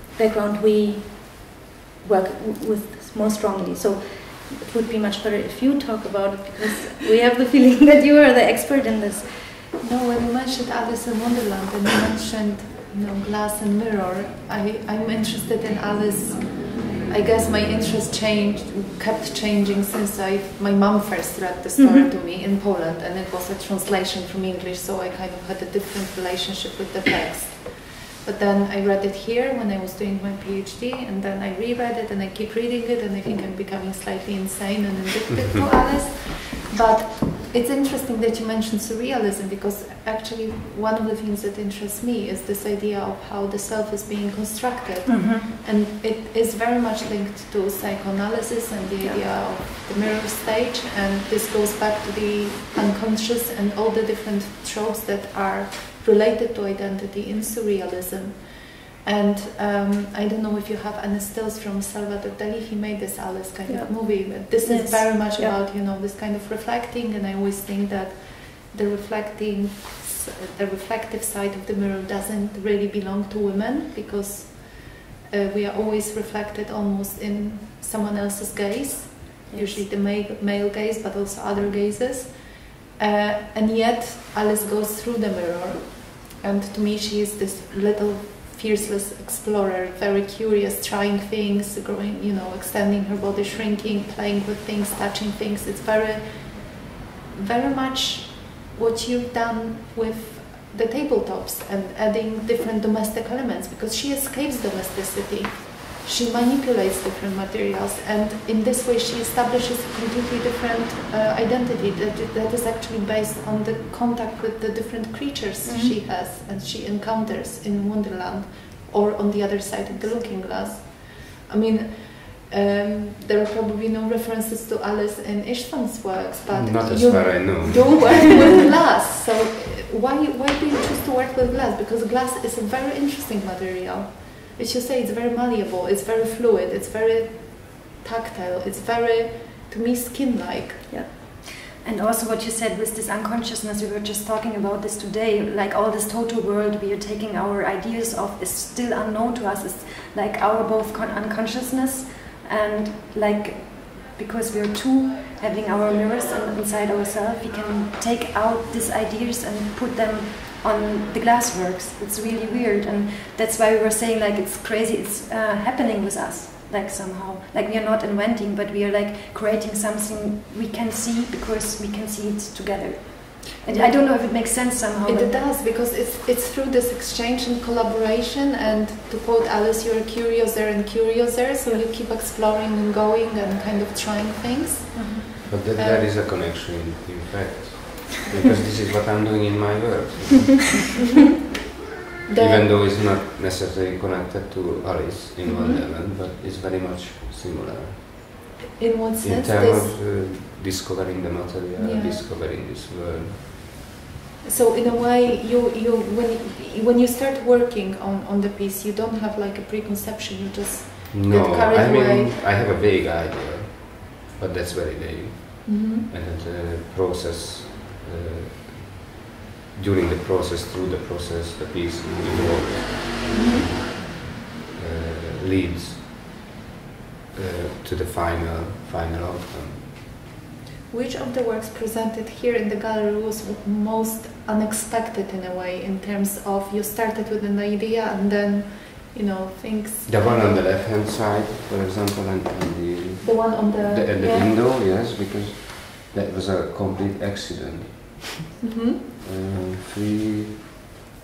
background we work with more strongly. So it would be much better if you talk about it because we have the feeling that you are the expert in this. No, when you mentioned Alice in Wonderland and you mentioned, you know, glass and mirror, I, I'm interested in Alice. I guess my interest changed, kept changing since I, my mom first read the story Mhm. to me in Poland, and it was a translation from English, so I kind of had a different relationship with the text. But then I read it here when I was doing my PhD, and then I reread it, and I keep reading it, and I think I'm becoming slightly insane and addicted to Alice. But it's interesting that you mentioned surrealism because actually one of the things that interests me is this idea of how the self is being constructed, mm-hmm. and it is very much linked to psychoanalysis and the Yeah. idea of the mirror stage. And this goes back to the unconscious and all the different tropes that are related to identity in surrealism. And um, I don't know if you have any stills from Salvador Dali. He made this Alice kind Yeah. of movie. But this Yes. is very much Yeah. about you know this kind of reflecting. And I always think that the reflecting, the reflective side of the mirror doesn't really belong to women because uh, we are always reflected almost in someone else's gaze, usually the male, male gaze, but also other gazes. Uh, and yet Alice goes through the mirror, and to me she is this little fearless explorer, very curious, trying things, growing, you know, extending her body, shrinking, playing with things, touching things. It's very, very much what you've done with the tabletops and adding different domestic elements because she escapes domesticity. She manipulates different materials, and in this way, she establishes a completely different uh, identity that, that is actually based on the contact with the different creatures Mhm. she has and she encounters in Wonderland or on the other side of the looking glass. I mean, um, there are probably no references to Alice in István's works, but Not as you far I know. do work with glass. So uh, why why do you choose to work with glass? Because glass is a very interesting material. As you say, it's very malleable. It's very fluid. It's very tactile. It's very, to me, skin-like. Yeah. And also what you said with this unconsciousness, we were just talking about this today, like all this Toto world we are taking our ideas of is still unknown to us. It's like our both con- unconsciousness and like because we are two having our mirrors inside ourselves, we can take out these ideas and put them on the glassworks. It's really weird, and that's why we were saying like it's crazy. It's uh, happening with us, like somehow, like we are not inventing, but we are like creating something we can see because we can see it together. And I don't know if it makes sense somehow. It does because it's it's through this exchange and collaboration. And to quote Alice, you're curiouser and curiouser, so you keep exploring and going and kind of trying things. But that, Um, there is a connection, in, in fact, because this is what I'm doing in my work. Even though it's not necessarily connected to Alice in Mhm. Wonderland, but it's very much similar in what sense? in terms of uh, discovering the material, Yeah. discovering this world. so in a way, you you when when you start working on on the piece, you don't have like a preconception. You just No, I mean away. I have a vague idea, but that's very vague. Mhm. and the process during the process through the process the piece evolves uh, leads uh, to the final final outcome Which of the works presented here in the gallery was most unexpected in a way, in terms of you started with an idea and then, you know, things. the one on the left hand side for example and, and the The one on the. the, the yeah. window yes because that was a complete accident Mhm. uh, three